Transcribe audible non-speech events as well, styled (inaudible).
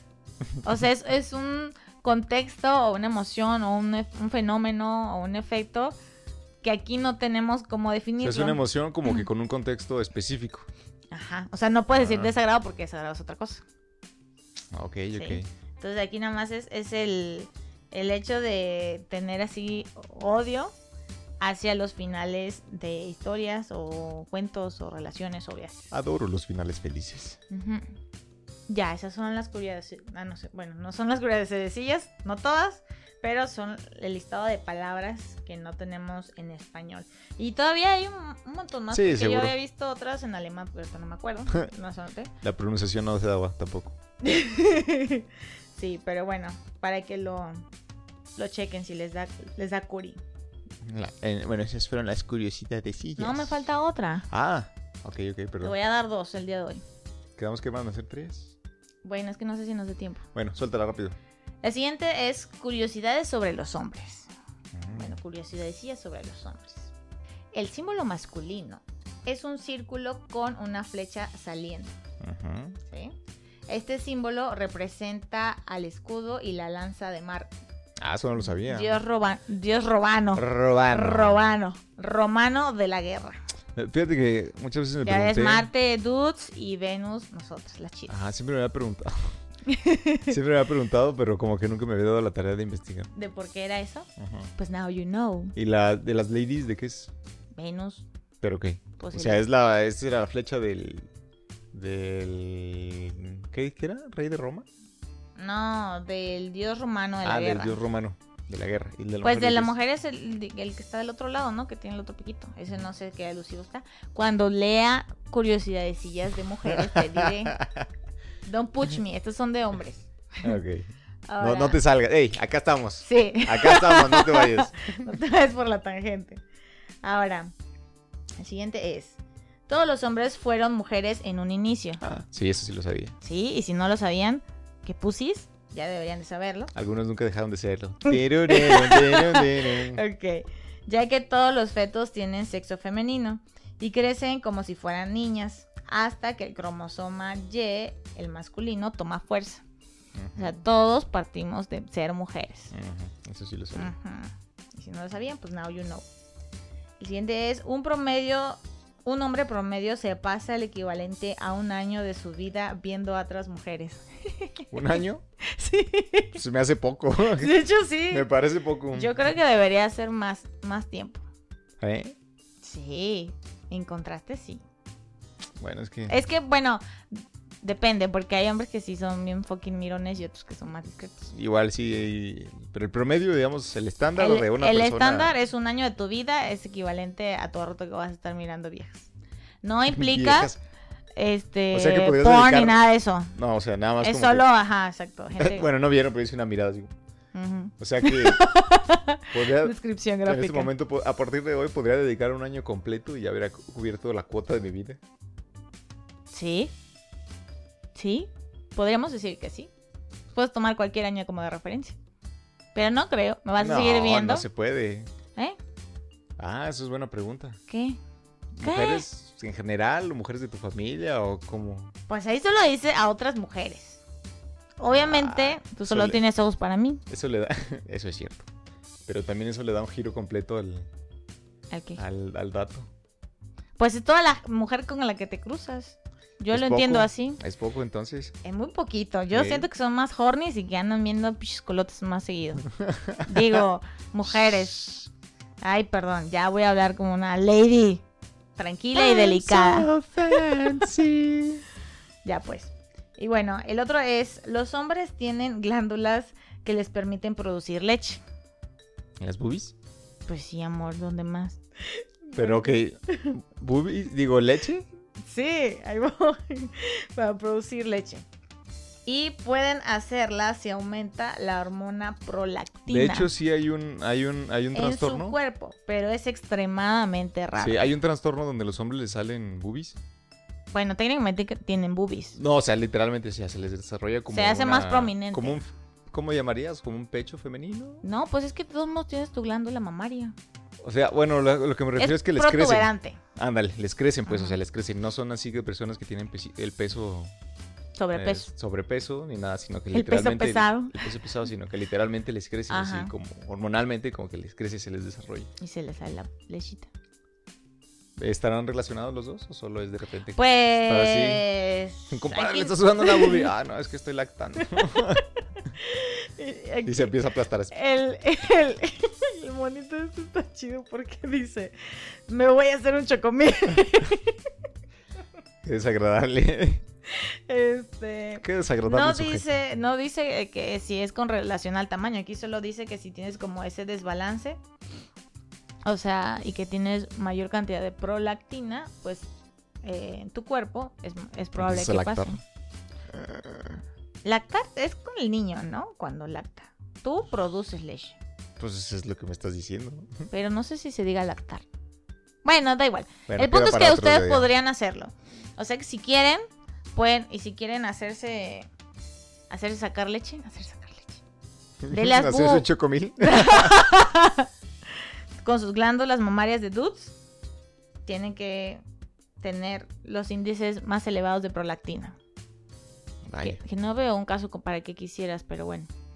O sea, es, es un contexto o una emoción o un, ef- un fenómeno o un efecto que aquí no tenemos como O definirlo. sea, es una emoción como Mm. que con un contexto específico. Ajá. O sea, no puedes decir Ah. desagrado porque desagrado es otra cosa. Ok, Sí. ok. Entonces aquí nada más es, es el, el hecho de tener así odio hacia los finales de historias o cuentos o relaciones obvias. Adoro los finales felices. Ujú. Ya, esas son las curiosidades. Ah, no sé. Bueno, no son las curiosidades, no todas, pero son el listado de palabras que no tenemos en español. Y todavía hay un, un montón más. Sí, porque seguro. yo había visto otras en alemán, pero ahorita no (laughs) me acuerdo. no sé dónde. (laughs) La pronunciación no se daba tampoco. sí, pero bueno, para que lo, lo chequen si les da, les da curi. bueno, esas fueron las curiosidades. No, me falta otra. Ah, ok, ok, Te perdón. voy a dar dos el día de hoy. Quedamos que van a hacer tres. Bueno, es que no sé si nos dé tiempo. Bueno, suéltala rápido. La siguiente es curiosidades sobre los hombres. Mm. Bueno, curiosidades sobre los hombres. El símbolo masculino es un círculo con una flecha saliente. Ajá. ¿sí? Este símbolo representa al escudo y la lanza de mar. Ah, eso no lo sabía. Dios, roba- Dios robano. Robano. Robano. Romano de la guerra. Eh, Fíjate que muchas veces me Ya es pregunté. Marte, Dudes y Venus, nosotros, las chicas. Ajá, siempre me había (laughs) preguntado. siempre me había preguntado, pero como que nunca me había dado la tarea de investigar. ¿De por qué era eso? Ajá. Pues now you know. ¿Y la de las ladies de qué es? Venus, ¿Pero qué? pues o el- sea, es la, es la flecha del. del. ¿Qué, qué era? ¿Rey de Roma? No, del dios romano de la ah, guerra. del dios romano. De la guerra. Y de la Pues de la ¿qué es? mujer es el, el que está del otro lado, ¿no? Que tiene el otro piquito. Ese no sé qué alusivo está. Cuando lea curiosidadecillas de mujeres, te (laughs) diré. Don't push me, estos son de hombres. Ah, ok. No, Ahora- no te salgas. ¡Ey! Acá estamos. Sí, (laughs) Acá estamos, no te vayas. no te vayas por la tangente. Ahora, el siguiente es. Todos los hombres fueron mujeres en un inicio. Ah, (laughs) sí, eso sí lo sabía. Sí, y si no lo sabían, que pusis, ya deberían de saberlo. Algunos nunca dejaron de (laughs) serlo. Pero Ok. Ya que todos los fetos tienen sexo femenino y crecen como si fueran niñas, hasta que el cromosoma Y, el masculino, toma fuerza. O sea, todos partimos de ser mujeres. Ujú, Eso sí lo sabía. Ujú. Y si no lo sabían, pues now you know. El siguiente es un promedio, un hombre promedio se pasa el equivalente a un año de su vida viendo a otras mujeres. (laughs) ¿Un año? (laughs) Sí, Se me hace poco. de hecho sí. (laughs) me parece poco. Yo creo que debería ser más, más tiempo. ¿Eh? Sí, en contraste sí. Bueno, es que. Es que, bueno, depende, porque hay hombres que sí son bien fucking mirones y otros que son más discretos. Igual sí. Pero el promedio, digamos, el estándar El, de una el persona. estándar es un año de tu vida, es equivalente a todo rato que vas a estar mirando viejas. (laughs) No implica Viejas. este O sea que podrías porn dedicar- ni nada de eso. No, o sea, nada más. Es como que- solo, (laughs) ajá, exacto. Gente... Bueno, no vieron, pero hice una mirada así. Ujú. O sea (laughs) que. podría- Descripción en gráfica. este momento, po- a partir de hoy, podría dedicar un año completo y haber cu- cubierto la cuota de mi vida. Sí. Sí. Podríamos decir que sí. Puedes tomar cualquier año como de referencia. Pero no creo. Me vas no, a seguir viendo. No se puede. ¿Eh? Ah, eso es buena pregunta. ¿Qué? ¿Qué? ¿Mujeres en general o mujeres de tu familia o cómo? Pues ahí solo dice a otras mujeres. Obviamente, Ah, tú solo sole- tienes ojos para mí. Eso le da, (laughs) eso es cierto. Pero también eso le da un giro completo al, ¿Al qué? al, al dato. Ah. Pues es toda la mujer con la que te cruzas. Yo Es lo poco, entiendo así. Es poco entonces. Es muy poquito. Yo Ok. siento que son más hornies y que andan viendo pinches colotes (laughs) más seguido. Digo, mujeres. Ay, perdón, ya voy a hablar como una lady. Tranquila y delicada. fancy. Ya pues. Y bueno, el otro es, los hombres tienen glándulas que les permiten producir leche. ¿En las boobies? Pues sí, amor, ¿dónde más? Pero ok, boobies, digo leche. Sí, ahí voy. (laughs) Para producir leche. Y pueden hacerla si aumenta la hormona prolactina. De hecho sí hay un hay un hay un en su trastorno. cuerpo, pero es extremadamente raro. Sí, hay un trastorno donde los hombres les salen boobies. Bueno, técnicamente que tienen boobies. No, o sea, literalmente sí, se les desarrolla como Se hace más una- prominente. Como un, ¿Cómo llamarías? ¿Como un pecho femenino? No, pues es que de todos modos tienes tu glándula mamaria. O sea, bueno, lo, lo que me refiero es, que les crecen. protuberante, Ándale, les crecen, pues, o Ajá. sea, les crecen. No son así de personas que tienen pesi- el peso, sobrepeso. eh, sobrepeso ni nada, sino que El peso literalmente. pesado. El peso pesado, sino que literalmente les crece Ajá. así, como hormonalmente, como que les crece y se les desarrolla. Y se le sale la lechita. ¿Estarán relacionados los dos o solo es de repente? que Pues... (laughs) Compadre, aquí- le está sudando la (laughs) boobie. Ah, no, es que estoy lactando. (laughs) aquí- y se empieza a aplastar. así. El, el, (laughs) el monito este está chido porque dice, me voy a hacer un chocomil. Qué desagradable. (laughs) Este, Qué desagradable. no sujeto. dice, no dice eh, que si es con relación al tamaño, aquí solo dice que si tienes como ese desbalance, o sea, y que tienes mayor cantidad de prolactina, pues eh, en tu cuerpo es, es probable Empiezas a que pase. lactar. Lactar es con el niño, ¿no? Cuando lacta. Tú produces leche. Pues eso es lo que me estás diciendo. Pero no sé si se diga lactar. Bueno, da igual. (laughs) Bueno, el punto queda es para que otro ustedes día. (laughs) podrían hacerlo. O sea que si quieren, pueden. Y si quieren hacerse. Hacerse sacar leche, hacer sacar leche. De las ¿Haces bu- un (laughs) chocomil? con sus glándulas mamarias de dudes, tienen que tener los índices más elevados de prolactina. Que, Vaya. que no veo un caso co- para que quisieras, pero bueno.